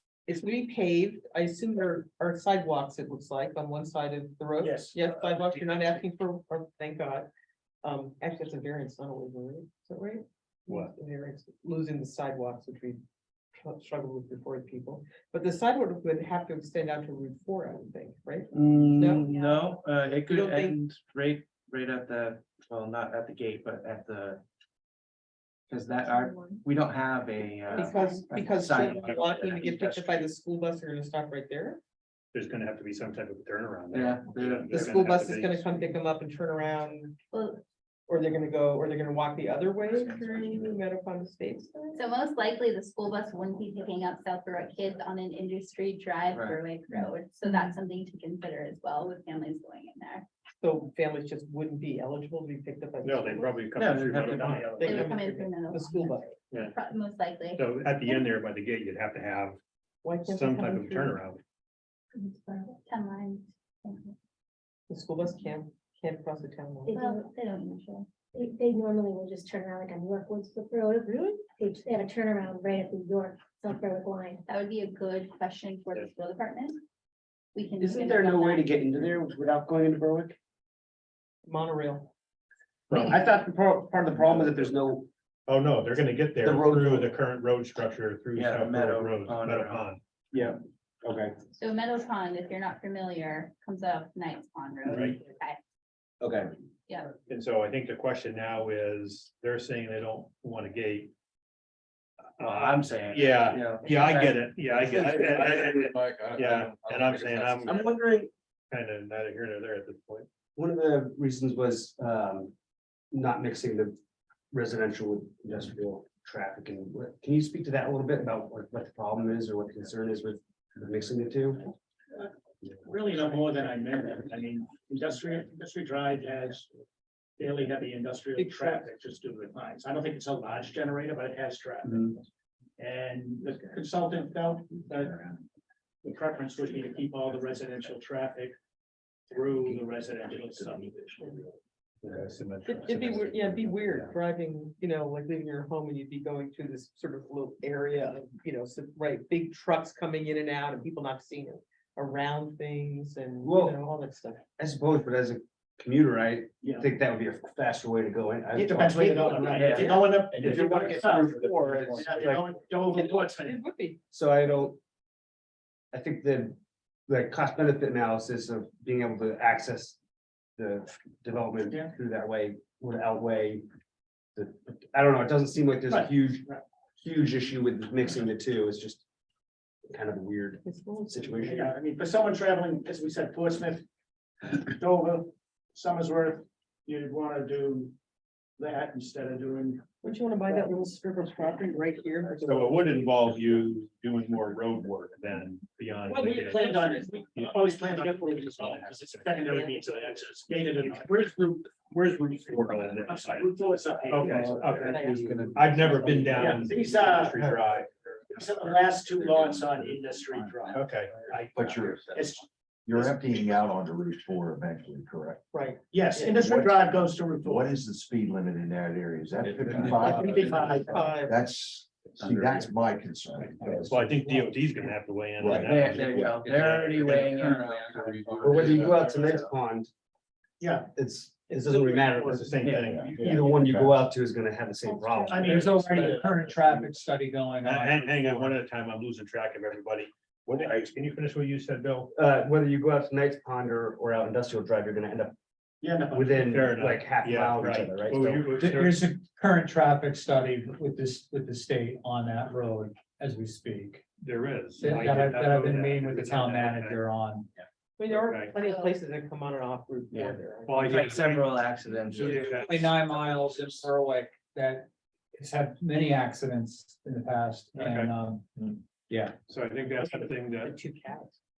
is we paved, I assume there are sidewalks, it looks like, on one side of the road? Yes. Yes, sidewalks, you're not asking for, or thank God. Um, actually, it's a variance, not a waiver, right? is that right? What? A Variance, losing the sidewalks, which we struggled with before the people, but the sidewalk would have to extend out to Route Four, I would think, right? Mm, No, uh, it could don't think- end right, right at the, well, not at the gate, but at the. Cause that are, we don't have a, uh, Because, a because sidewalk children walking to that get picked up by pedestrian. the school bus, are gonna stop right there. There's gonna have to be some type of turnaround. Yeah, there. the- They're The gonna school have bus to is be- gonna come pick them up and turn around Well, Or they're gonna go, or they're gonna walk the other way through Metapon Estates? then? so most likely the school bus wouldn't be picking up South Berwick kids on an Industry Drive Right. Berwick Road, so that's something to consider as well with families going in there. So families just wouldn't be eligible to be picked up. by the No, they school probably come. Yeah, through they'd have to Mount come. Holly. They They would come come in in through bus? another The school bus. pro- Most likely. So at the end there by the gate, you'd have to have Why can't they some come type in of through- turnaround. Town lines. The school bus can't, can't cross the town line. They do, Well, they don't usually. they, they normally will just turn around like on York Woodsbrook Road. Really? They, they have a turnaround right at the York, South Berwick line. That would be a good question for the school department. We can. Isn't there no way to get into there without going into Berwick? Monorail. I thought the pro- part of the problem is that there's no, Oh, no, they're gonna get there The road- through the current road structure through Yeah, South Meadow Road, Road, Pond Meadow Road. Pond. yeah, okay, So Meadow Pond, if you're not familiar, comes up Knights Pond Road. Right. Okay, okay. And so I think the question now is, they're saying they don't want a gate. Well, I'm saying. Yeah, Yeah. yeah, I get it. Yeah, I get it. I- I- I- Mike, I- I yeah, don't- I and don't I'm think saying that's- I'm- I'm wondering, Kind of neither here nor there at this point. one of the reasons was um not mixing the residential with industrial traffic and what, can you speak to that a little bit about what what the problem is or what the concern is with with mixing the two? really no more than I meant. I mean, industrial, industry drive has fairly heavy industrial Big traffic. traffic just due to the lines. I don't think it's a large generator, but it has traffic. Mm-hmm. Mhm. And the consultant felt that the preference would be to keep all the residential traffic through the residential subdivision. Yeah, symmetrical. It'd it'd be, weird- yeah, it'd be weird driving, you know, like leaving your home and you'd be going to this sort of little area of, you know, some, right, big trucks coming in and out and people not seeing it. Around things and, you Well- know, all that stuff. I suppose, but as a commuter, I Yeah. think that would be a faster way to go in. I- It depends where you're going, right? If you're going up, If you're going to get through four, it's if you're like- going Dover, Portsmouth, It would be. So I don't. I think the, the cost benefit analysis of being able to access the development Yeah. through that way would outweigh. The, I don't know, it doesn't seem like there's a Right, huge, right. huge issue with mixing the two, it's just. Kind of a weird It's a little- situation. Yeah, I mean, for someone traveling, as we said, Portsmouth, Dover, Somersworth, you'd wanna do that instead of doing. Would you wanna buy that little strip of property right here? So it would involve you doing more road work than beyond. the gate. on it, we always planned to get rid of this all, because it's a secondary means of access, gated and. Where's Route, where's Route four on that I'm sorry, side? Route four is up here. Okay, okay. I was gonna- I've never been Yeah, down. these uh, are- Industry Drive. These are the last two lots on Industry Drive. Okay. I- But you're, It's, you're emptying out onto Route four eventually, correct? Right, yes, Industry Drive goes to Route four. What is the speed limit in that area? Is that Uh, fifty-five? 55. five. That's, see, that's my concern. So I think DOT is gonna have to weigh in. on Right, there, there you go. They're already weighing in. Or whether you go out to next pond, Yeah, it's, it doesn't really matter, It's the same thing. either one you go out to is gonna have the same problem. I mean, there's already a current traffic study going Uh, Hang, hang on, one at a time. I'm losing track of everybody. What, did I- can you finish what you said, Bill? Uh, whether you go out to Knights Pond or, or out Industrial Drive, you're gonna end up yeah, no. within Fair enough. like half a Yeah, mile of each right. other, right? Well, So- you- There- There's a current traffic study with this, with the state on that road as we speak. There is. That I that did I've, not that I've know been that. meeting with the town Okay. manager on. I mean, there are Okay. plenty of places that come on and off Route four Yeah. there. Well, I Like think- several accidents. Yeah. Only Nine miles in Berwick that has had many accidents in the past Okay. and, um, yeah. So I think that's the thing The that, two cats.